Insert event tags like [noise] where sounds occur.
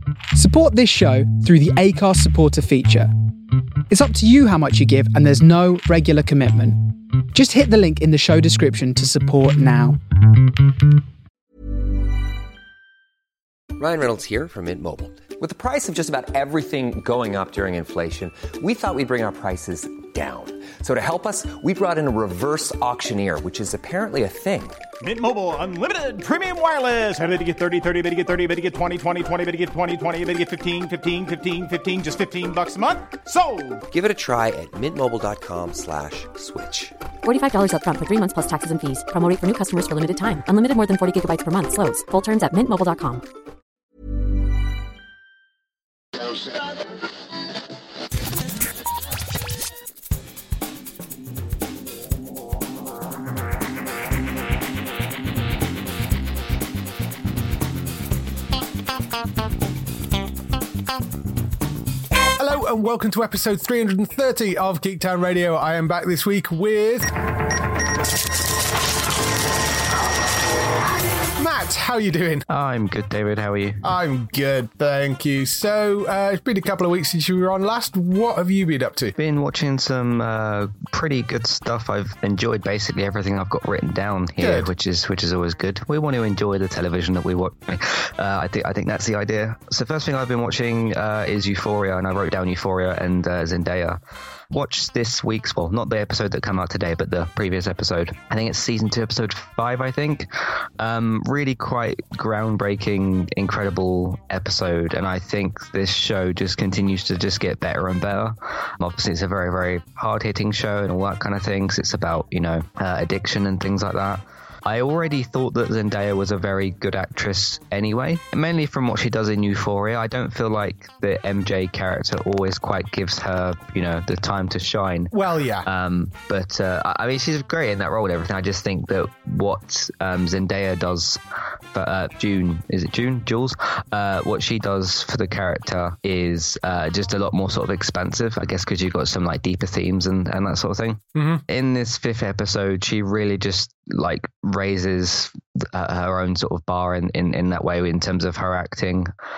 Support this show through the Acast supporter feature. It's up to you how much you give, and there's no regular commitment. Just hit the link in the show description to support now. Ryan Reynolds here from Mint Mobile. With the price of just about everything going up during inflation, we thought we'd bring our prices down. So to help us, we brought in a reverse auctioneer, which is apparently a thing. Mint Mobile unlimited premium wireless. Ready to get 30, 30, bit to get 30, bit to get 20, 20, 20, bit to get 20, 20, bit to get 15, 15, 15, 15 just 15 bucks a month. So, Give it a try at mintmobile.com slash switch. $45 upfront for three months plus taxes and fees. Promo rate for new customers for limited time. Unlimited more than 40 gigabytes per month. Slows. Full terms at mintmobile.com. and welcome to episode 330 of Geektown Radio. I am back this week with Matt. How are you doing? I'm good, David. How are you? I'm good, thank you. So uh, it's been a couple of weeks since you were on last. What have you been up to? Been watching some uh, pretty good stuff. I've enjoyed basically everything I've got written down here, Good. which is which is always good. We want to enjoy the television that we watch. [laughs] Uh, I think I think that's the idea. So first thing I've been watching uh, is Euphoria, and I wrote down Euphoria and uh, Zendaya. Watched this week's well, not the episode that came out today, but the previous episode. I think it's season two, episode five. I think. Um, really quite groundbreaking, incredible episode, and I think this show just continues to just get better and better. Obviously, it's a very, very hard hitting show and all that kind of things. It's about you know uh, addiction and things like that. I already thought that Zendaya was a very good actress anyway, mainly from what she does in Euphoria. I don't feel like the MJ character always quite gives her, you know, the time to shine. Well, yeah. Um, but uh, I mean, she's great in that role and everything. I just think that what um, Zendaya does for uh, June, is it June? Jules? Uh, what she does for the character is uh, just a lot more sort of expansive, I guess, because you've got some like deeper themes and, and that sort of thing. In this fifth episode, she really just like raises uh, her own sort of bar in, in, in that way in terms of her acting.